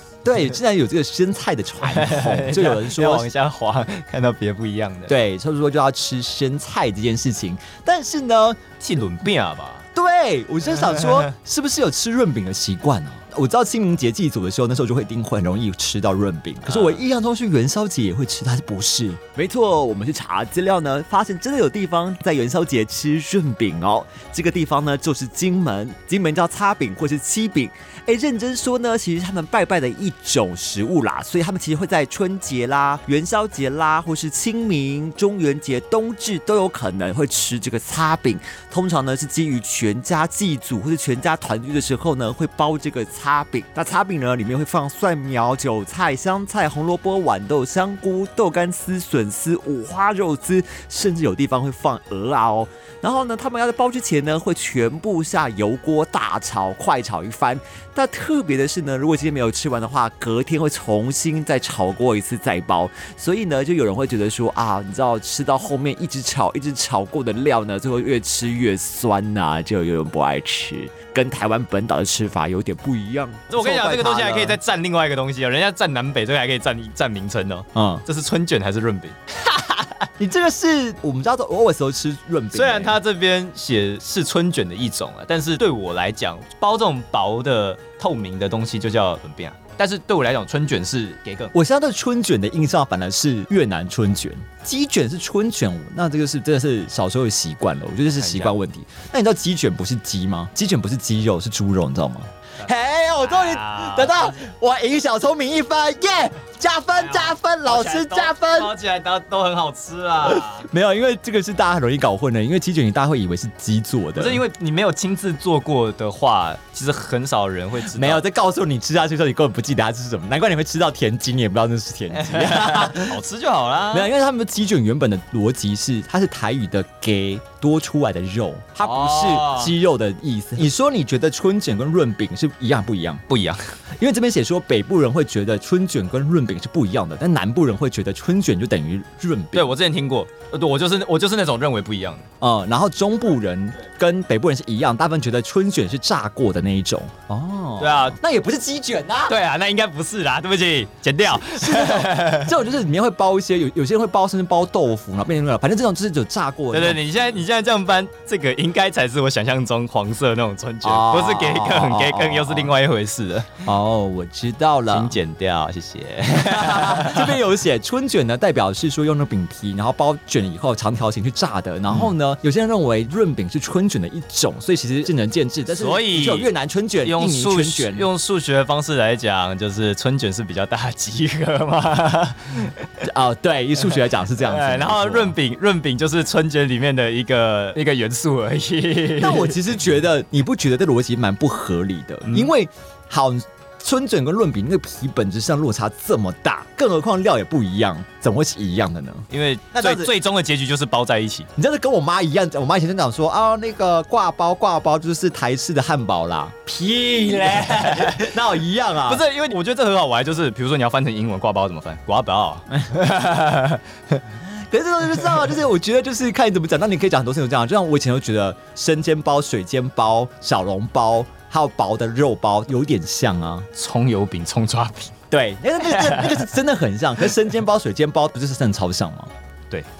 对，既然有这个生菜的传 统，就哎有人要说往。下滑， 看到别不一样的。，对，他说就要吃生菜这件事情，但是呢，气轮变吧。对我就想 说，是不是有吃润饼的习惯呢、我知道清明节祭祖的时候，那时候就会一定会很容易吃到润饼，可是我印象中是元宵节也会吃，但是不是？没错，我们去查资料呢，发现真的有地方在元宵节吃润饼哦。这个地方呢，就是金门，金门叫擦饼或是七饼。哎，认真说呢，其实他们拜拜的一种食物啦，所以他们其实会在春节啦、元宵节啦，或是清明、中元节、冬至都有可能会吃这个擦饼。通常呢是基于全家祭祖或是全家团聚的时候呢，会包这个擦饼。那擦饼呢里面会放蒜苗、韭菜、香菜、红萝卜、豌豆、香菇、豆干丝、笋丝、五花肉丝，甚至有地方会放鹅啊哦。然后呢，他们要在包之前呢，会全部下油锅大炒、快炒一番。那特别的是呢，如果今天没有吃完的话，隔天会重新再炒过一次再包。所以呢，就有人会觉得说啊，你知道吃到后面一直炒、一直炒过的料呢，最后越吃越酸呐、就有人不爱吃，跟台湾本岛的吃法有点不一样。我跟你讲，这个东西还可以在再占另外一个东西哦，人家占南北，这个还可以占一占名称哦。嗯，这是春卷还是润饼？你这个是我们家都偶尔时候吃润饼欸，虽然它这边写是春卷的一种啊，但是对我来讲，包这种薄的透明的东西就叫润饼啊。但是对我来讲，春卷是给个我现在对春卷的印象反而是越南春卷，鸡卷是春卷，那这个是真的是小时候的习惯了，我觉得这是习惯问题。那你知道鸡卷不是鸡吗？鸡卷不是鸡肉，是猪肉，你知道 吗？嘿，我终于 啊等到我赢小聪明一分，耶！加分加分，老师加分。包起来都都很好 吃啊。没有，因为这个是大家很容易搞混的，因为鸡卷大家会以为是鸡做的，可是因为为你没有亲自做过的话，其实很少人会知道。没有在告诉你吃下去的时候，你根本不记得它是什么，难怪你会吃到田鸡，你也不知道那是田鸡。好吃就好啦。没有，因为他们鸡卷原本的逻辑是，它是台语的“给”多出来的肉，它哦不是鸡肉的意思。你说你觉得春卷跟润饼是一样不一样？不一样，因为这边写说北部人会觉得春卷跟润饼是不一样的，但南部人会觉得春卷就等于润饼。对我之前听过，呃对我就是我就是那种认为不一样的。嗯，然后中部人跟北部人是一样，大部分觉得春卷是炸过的那一种。哦，对啊那也不是鸡卷呐、对啊，那应该不是啦，对不起，剪掉。这种就是里面会包一些，有有些人会包甚至包豆腐，然后变成那个，反正这种就是有炸过的对那种。对，你现在你现在这样翻，这个应该才是我想象中黄色那种春卷，哦不是给哦梗，给哦梗又是另外一回事了。哦，我知道了。请剪掉，谢谢。 这边有写春卷呢，代表是说用那饼皮，然后包卷以后长条形去炸的。然后嗯呢，有些人认为润饼是春卷的一种，所以其实见仁见智。但是所以就有越南春卷、印 用尼数春学卷。用数学的方式来讲，就是春卷是比较大的集合 嘛。啊、对， 以数学来讲是这样子。对，然后没错润。饼润饼就是春卷里面的一个一个元素而 已。但我其实觉得，你不觉得这逻辑蛮不合理的？嗯因为好春卷跟润饼那个皮本质上落差这么大，更何况料也不一样，怎么会是一样的呢？ 因为那这最样子最终的结局就是包在一起。你真的跟我妈一样，我妈以前就讲说啊，那个挂包挂包就是台式的汉堡啦，屁嘞！ 那我一样啊，不是，因为我觉得这很好玩，就是比如说你要翻成英文挂包怎么翻？挂包。可是这种就是这 样啊，就是我觉得就是看你怎么讲，那你可以讲很多事情这样，就像我以前都觉得生煎包、水煎包、小笼包、还有薄的肉包，有点像啊。葱油饼、葱抓饼，对，那个那个那个是真的很像，可是生煎包、水煎包不就是真的超像吗？对，